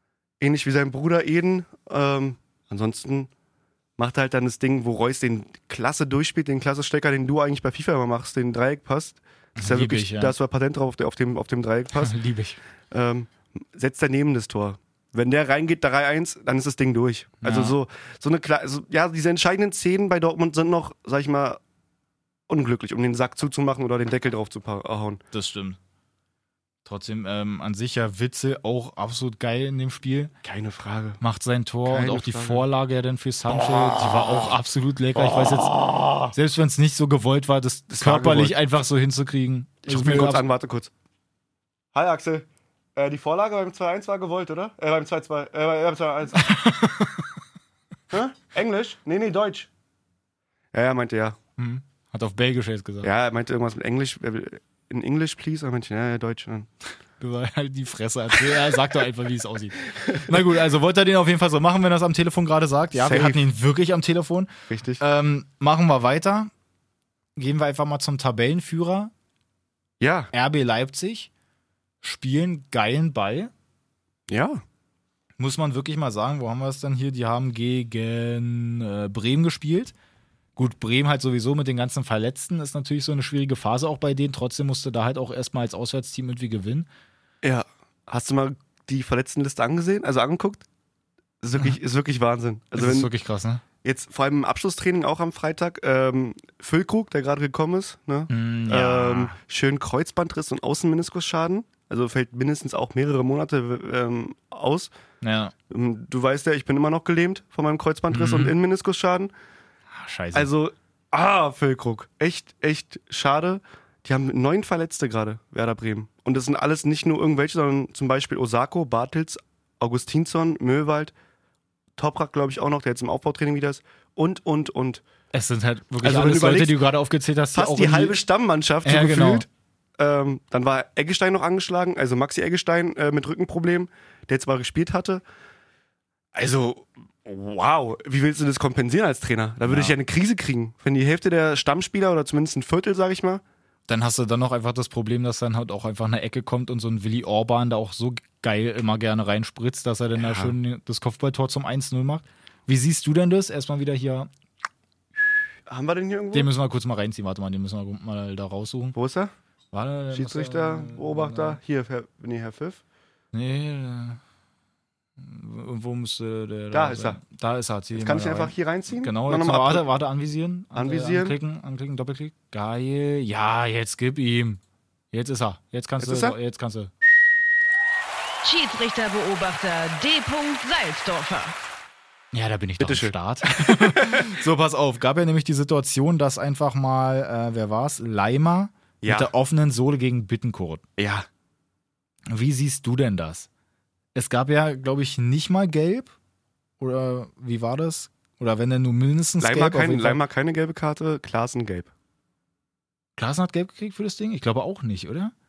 ähnlich wie sein Bruder Eden. Ähm, ansonsten macht er halt dann das Ding, wo Reus den klasse durchspielt, den klasse Stecker, den du eigentlich bei FIFA immer machst, den Dreieck passt. Das ist ja Lieb wirklich, ich, ja. da ist zwar Patent drauf, der auf dem, auf dem Dreieck passt. Liebe ich. ähm, setzt daneben das Tor. Wenn der reingeht, 3-1, dann ist das Ding durch. Also Ja. so, so eine kle- also, ja, diese entscheidenden Szenen bei Dortmund sind noch, sag ich mal, unglücklich, um den Sack zuzumachen oder den Deckel drauf zu pa- äh, hauen. Das stimmt. Trotzdem ähm, an sich ja Witze auch absolut geil in dem Spiel. Keine Frage. macht sein Tor Keine und auch die Frage. Vorlage ja dann für Sancho, die war auch absolut lecker. Ich weiß jetzt, selbst wenn es nicht so gewollt war, das, Das war körperlich gewollt. einfach so hinzukriegen. Ich ist rufe ihn kurz abs- an, warte kurz. Hi Axel. Äh, die Vorlage beim 2-1 war gewollt, oder? Äh, beim 2-2. Äh, beim 2-1. Hä? Englisch? Nee, nee, Deutsch. Ja, ja, meinte ja. Hm. Hat auf Belgisch jetzt gesagt. Ja, er meinte irgendwas mit Englisch. äh, In English, please? Er meinte, ja, ja, Deutsch. Und gesagt, halt die Fresse. Erzähl, er sagt doch einfach, wie es aussieht. Na gut, also wollte er den auf jeden Fall so machen, wenn er es am Telefon gerade sagt. Ja, wir Safe. hatten ihn wirklich am Telefon. Richtig. Ähm, machen wir weiter. Gehen wir einfach mal zum Tabellenführer. Ja, RB Leipzig spielen geilen Ball. ja. Muss man wirklich mal sagen, wo haben wir es dann hier? Die haben gegen äh, Bremen gespielt. Gut, Bremen halt sowieso mit den ganzen Verletzten ist natürlich so eine schwierige Phase auch bei denen. Trotzdem musste da halt auch erstmal als Auswärtsteam irgendwie gewinnen. Ja. Hast du mal die Verletztenliste angesehen, also angeguckt? Ist wirklich, ist wirklich Wahnsinn. Also das ist wenn, wirklich krass, ne? Jetzt vor allem im Abschlusstraining auch am Freitag. Ähm, Füllkrug, der gerade gekommen ist. Ne? Mm, ja. ähm, schön Kreuzbandriss und Außenmeniskusschaden. Also fällt mindestens auch mehrere Monate ähm, aus. Ja. Ähm, Du weißt ja, ich bin immer noch gelähmt von meinem Kreuzbandriss Mhm. und Innenmeniskusschaden. Ah, scheiße. Also, ah, Füllkrug. Echt, echt schade. Die haben neun Verletzte gerade, Werder Bremen. Und das sind alles nicht nur irgendwelche, sondern zum Beispiel Osako, Bartels, Augustinsson, Möwald, Toprak, glaube ich, auch noch, der jetzt im Aufbautraining wieder ist. Und, und, und. es sind halt wirklich also wenn alles du Leute, überlegst, die du gerade aufgezählt hast, auch fast die in halbe Stammmannschaft so Ja, genau. gefühlt. Ähm, dann war Eggestein noch angeschlagen, also Maxi Eggestein äh, mit Rückenproblem, der jetzt mal gespielt hatte. Also, wow, wie willst du das kompensieren als Trainer? Da würde Ja. ich ja eine Krise kriegen, wenn die Hälfte der Stammspieler oder zumindest ein Viertel, sag ich mal, dann hast du dann noch einfach das Problem, dass dann halt auch einfach eine Ecke kommt und so ein Willi Orban da auch so geil immer gerne reinspritzt, dass er dann da schön das Kopfballtor zum 1-0 macht. Wie siehst du denn das? Erstmal wieder hier. haben wir den hier irgendwo? Den müssen wir kurz mal reinziehen. Warte mal, den müssen wir mal da raussuchen. Wo ist er? Warte, der muss genau. Schiedsrichter, da- Beobachter, hier, Herr, nee, Herr Pfiff. äh, Nee, da- irgendwo müsste der. Da ist sein. Da ist er. Zieh Jetzt ihn kann mal ich ihn da rein. einfach hier reinziehen. Genau, Mach jetzt nochmal warte, ab- warte, anvisieren. An- Anvisieren. Anklicken, anklicken, Doppelklick. Geil. Ja, jetzt gib ihm. Jetzt ist er. Jetzt kannst Jetzt du. ist er? Jetzt kannst du. Schiedsrichterbeobachter D. Salzdorfer. Ja, da bin ich Bitte doch am schön. Start. so, pass auf. Gab ja nämlich die Situation, dass einfach mal, äh, wer war's? Leimer Ja. mit der offenen Sohle gegen Bittencourt. Ja, Wie siehst du denn das? Es gab ja, glaube ich, nicht mal gelb. Oder wie war das? Oder wenn denn nur mindestens Leimer, gelb. auf kein, jeden Fall- Leimer keine gelbe Karte, Klaassen gelb. Klaassen hat gelb gekriegt für das Ding? Ich glaube auch nicht, oder?